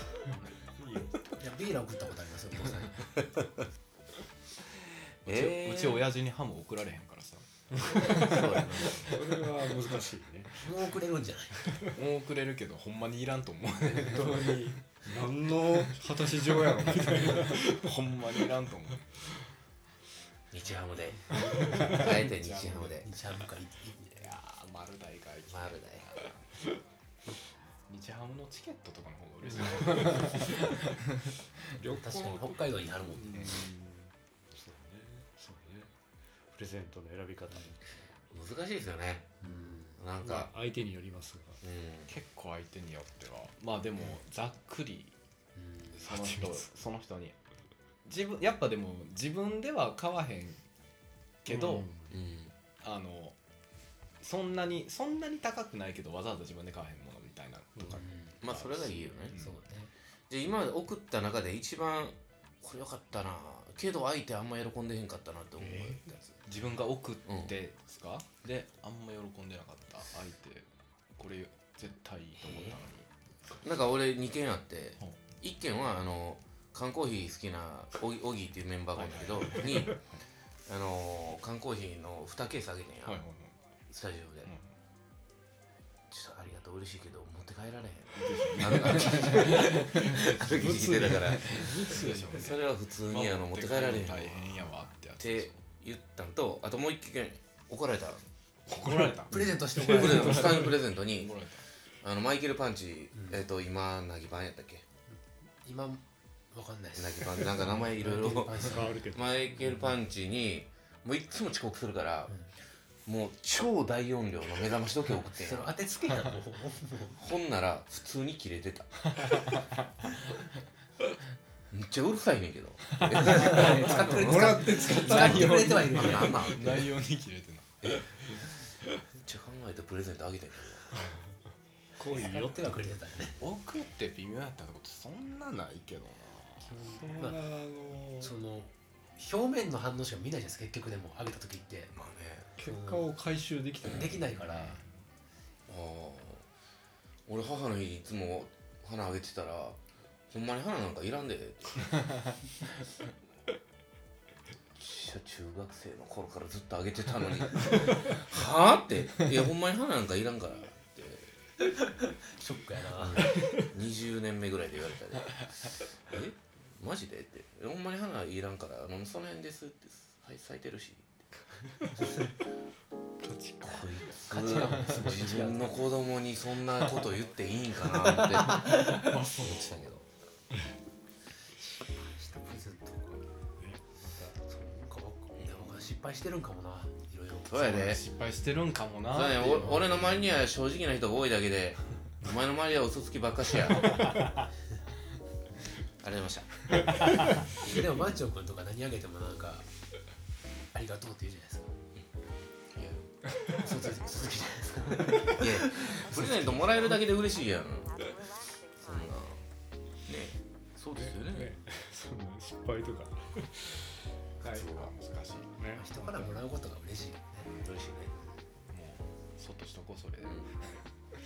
いいよいやビールは送ったことありますよお父さんにうちうち親父にハム送られへんからさそうやなそれは難しいねもう送れるんじゃないもう送れるけどほんまにいらんと思うね本当に何の果たし状やろみたいなほんまにいらんと思う 日ハムであえて日ハムで日ハムかいいいやー丸大会マルだよ日ハムのチケットとかの方が嬉しい、旅行確かに北海道にあるもんねうんそうねそうねプレゼントの選び方も難しいですよねうんなんまあか相手によりますがうん結構相手によってはまあでもざっくりうんその人その人に自分やっぱでも自分では買わへんけど、うんうんあのそんなにそんなに高くないけどわざわざ自分で買わへんものみたいなとか、まあそれがいいよねうんそうねじゃあ今まで送った中で一番これよかったなけど相手あんま喜んでへんかったなって思うやつ、自分が送ってですか、であんま喜んでなかった相手これ絶対いいと思ったのに、なんか俺2件あってほう1件はあの缶コーヒー好きなオギオギっていうメンバーがいるんだけどにあの缶コーヒーの2ケースあげてんや、はいはいスタジオで、うんちょっとありがとう嬉しいけど持って帰られへんあのあのあの記事聞いてたから はいでしょう ねそれは普通にあの持って帰られへんわ大っ変やわってやつでして言ったんとあともう1件怒られたょ怒ら れたプレゼントしてプ送られレゼるント スタンプレゼントに 怒られあのマイケルパンチ、うんえっ、と今なぎパンやったっけ今わかんないですなぎパンなんか名前いろいろなんかあるけどマイケルパンチにもういっつも遅刻するから、もう超大音量の目覚まし時計送ってん それ当やてつけやろほんなら普通にキレてためっちゃうるさいねんけど使ってくれもらって使ってくれてはいるよねなんなんってためっ内容に切れてなちゃ考えてプレゼントあげてんけこうい使うよってはくれてたよね送って微妙やったことそんなないけどなそんなあのその表面の反応しか見ないじゃないですか結局でもあげた時ってどまあね結果を回収できてないできないからあー俺母の日いつも花あげてたらほんまに花なんかいらんでって ちっちゃ中学生の頃からずっとあげてたのにはあっていやほんまに花なんかいらんからってショックやな20年目ぐらいで言われたで「えマジで?」って「ほんまに花いらんからあのその辺です」って「はい咲いてるし」って 価値観こいつ価値観もすごい違う自分の子供にそんなこと言っていいんかなって思ってたけど失敗するとねまそうか僕いや僕は失敗してるんかもないろいろそうやで失敗してるんかもなそうやねっていうのはお俺の周りには正直な人が多いだけでお前の周りは嘘つきばっかしやありがとうございましたいやでも番長君とか何あげてもなんかありがとうって言うじゃないですかいそうそうやそうじゃないですかいやプレゼントもらえるだけで嬉しいやんそんなねそうですよたねそんな失敗とかはい難しいね人からもらうことが嬉しいよね嬉しいねもうそっとしとこうそれで